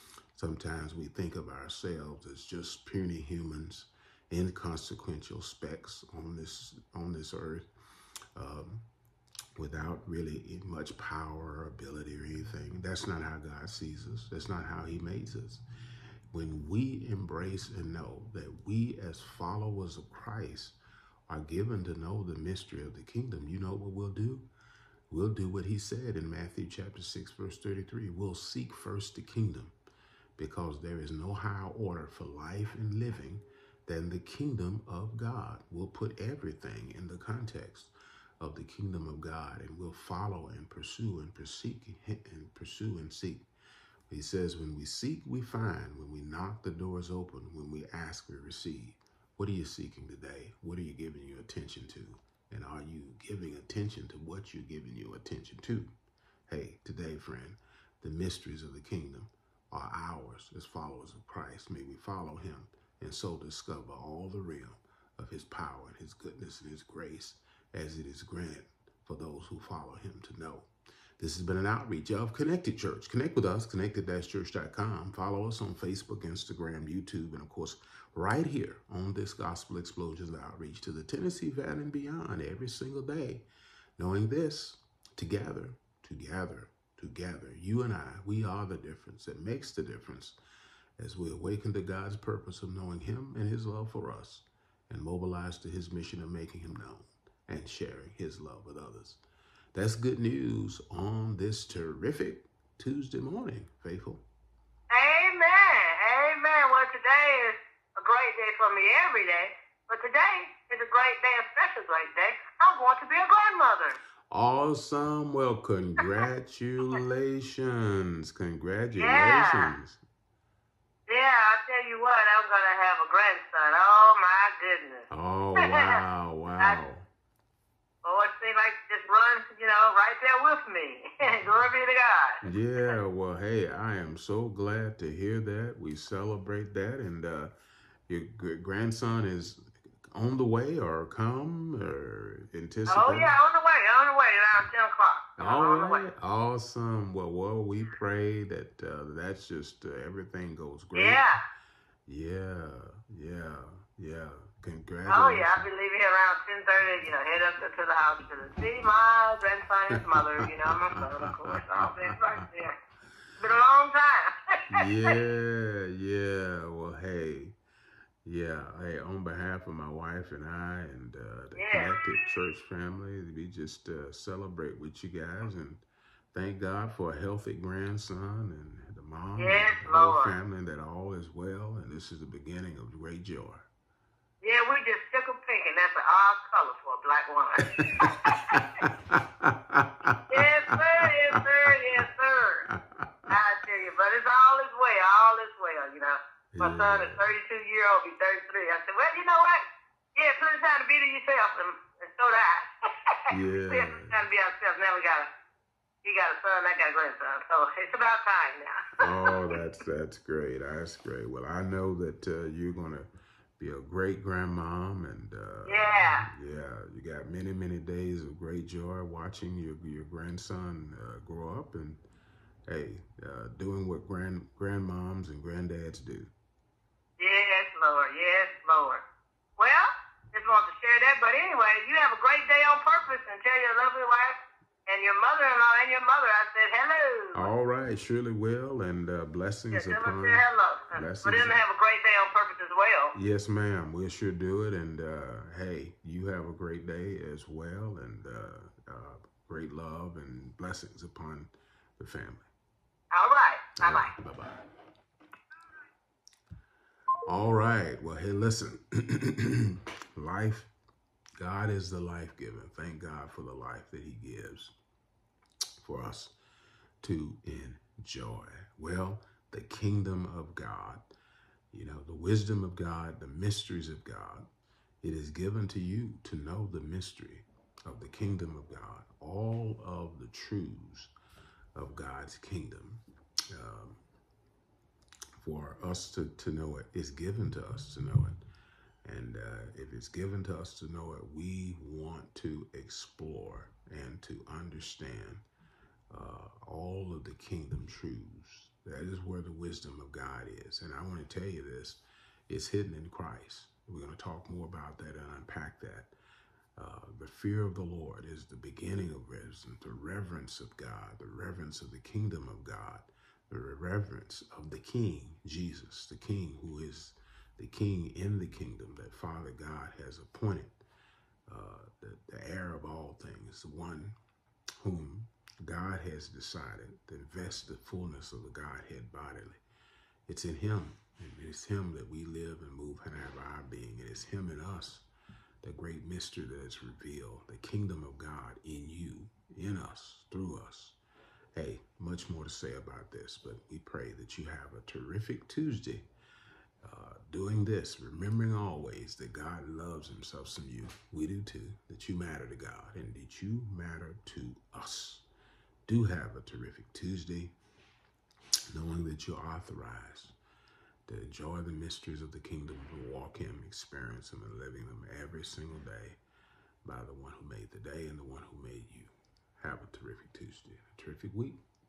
Sometimes we think of ourselves as just puny humans, inconsequential specks on this on this earth. Um, without really much power or ability or anything. That's not how God sees us. That's not how he makes us. When we embrace and know that we as followers of Christ are given to know the mystery of the kingdom, you know what we'll do? We'll do what he said in Matthew chapter 6, verse 33. We'll seek first the kingdom because there is no higher order for life and living than the kingdom of God. We'll put everything in the context of the kingdom of God and we'll follow and pursue and pursue and pursue and seek. He says, when we seek, we find. When we knock, the doors open. When we ask, we receive. What are you seeking today? What are you giving your attention to? And are you giving attention to what you're giving your attention to? Hey, today, friend, the mysteries of the kingdom are ours as followers of Christ. May we follow him and so discover all the realm of his power and his goodness and his grace as it is granted for those who follow him to know. This has been an outreach of Connected Church. Connect with us, connected-church.com. Follow us on Facebook, Instagram, YouTube, and of course, right here on this Gospel Explosions outreach to the Tennessee Valley and beyond every single day. Knowing this, together, together, together, you and I, we are the difference that makes the difference as we awaken to God's purpose of knowing Him and His love for us and mobilize to His mission of making Him known and sharing His love with others. That's good news on this terrific Tuesday morning, faithful. Amen. Amen. Well, today is a great day for me every day, but today is a great day, a special great day. I'm going to be a grandmother. Awesome. Well, congratulations. congratulations. Yeah. yeah, I tell you what, I'm going to have a grandson. Oh, my goodness. Oh, wow. Wow. Lord seems like just run, you know, right there with me. Glory be to God. yeah, well, hey, I am so glad to hear that. We celebrate that. And uh, your grandson is on the way or come or anticipate? Oh, yeah, on the way, on the way, around 10 o'clock. All right, awesome. Well, well, we pray that uh, that's just uh, everything goes great. Yeah. Yeah, yeah, yeah. Congratulations. Oh, yeah, I'll be leaving here around 10.30, you know, head up to the house to see my grandson and his mother, you know, my son, of course, all this right there. It's been a long time. yeah, yeah. Well, hey, yeah, hey, on behalf of my wife and I and uh, the yeah. Connected Church family, we just uh, celebrate with you guys and thank God for a healthy grandson and the mom yes, and the whole family that all is well. And this is the beginning of great joy. Yeah, we just took pink, and that's an odd color for a black woman. yes, sir, yes, sir, yes, sir. I tell you, but it's all is well, all is well, you know. My yeah. son is 32 year old, be 33. I said, well, you know what? Yeah, put time to be to yourself, and, and so do I. yeah. yeah, it's time to be ourselves. Now we got a, he got a son, I got a grandson, so it's about time now. oh, that's that's great. That's great. Well, I know that uh, you're gonna a great grandmom and uh, yeah. yeah you got many many days of great joy watching your your grandson uh, grow up and hey uh, doing what grand grandmoms and granddads do. Yes lord. Yes lord. Well just want to share that but anyway you have a great day on purpose and tell your lovely wife and your mother-in-law and your mother, I said hello. All right, surely will, and uh, blessings yeah, upon. Say hello. Blessings. For them to have a great day on purpose as well. Yes, ma'am. We'll sure do it, and uh, hey, you have a great day as well, and uh, uh great love and blessings upon the family. All right. Bye bye. Bye bye. All right. Well, hey, listen. life God is the life giver. Thank God for the life that he gives for us to enjoy. Well, the kingdom of God, you know, the wisdom of God, the mysteries of God, it is given to you to know the mystery of the kingdom of God, all of the truths of God's kingdom. Um, for us to, to know it is given to us to know it. And uh, if it's given to us to know it, we want to explore and to understand uh, all of the kingdom truths. That is where the wisdom of God is. And I want to tell you this it's hidden in Christ. We're going to talk more about that and unpack that. Uh, the fear of the Lord is the beginning of wisdom, the reverence of God, the reverence of the kingdom of God, the reverence of the King, Jesus, the King who is the king in the kingdom that Father God has appointed, uh, the, the heir of all things, the one whom God has decided to invest the fullness of the Godhead bodily. It's in him And it's Him that we live and move and have our being. It is Him in us, the great mystery that is revealed, the kingdom of God in you, in us, through us. Hey, much more to say about this, but we pray that you have a terrific Tuesday uh, doing this, remembering always that God loves himself some you. We do too, that you matter to God and that you matter to us. Do have a terrific Tuesday, knowing that you're authorized to enjoy the mysteries of the kingdom, to walk Him, experience them, and living them every single day by the one who made the day and the one who made you. Have a terrific Tuesday, a terrific week.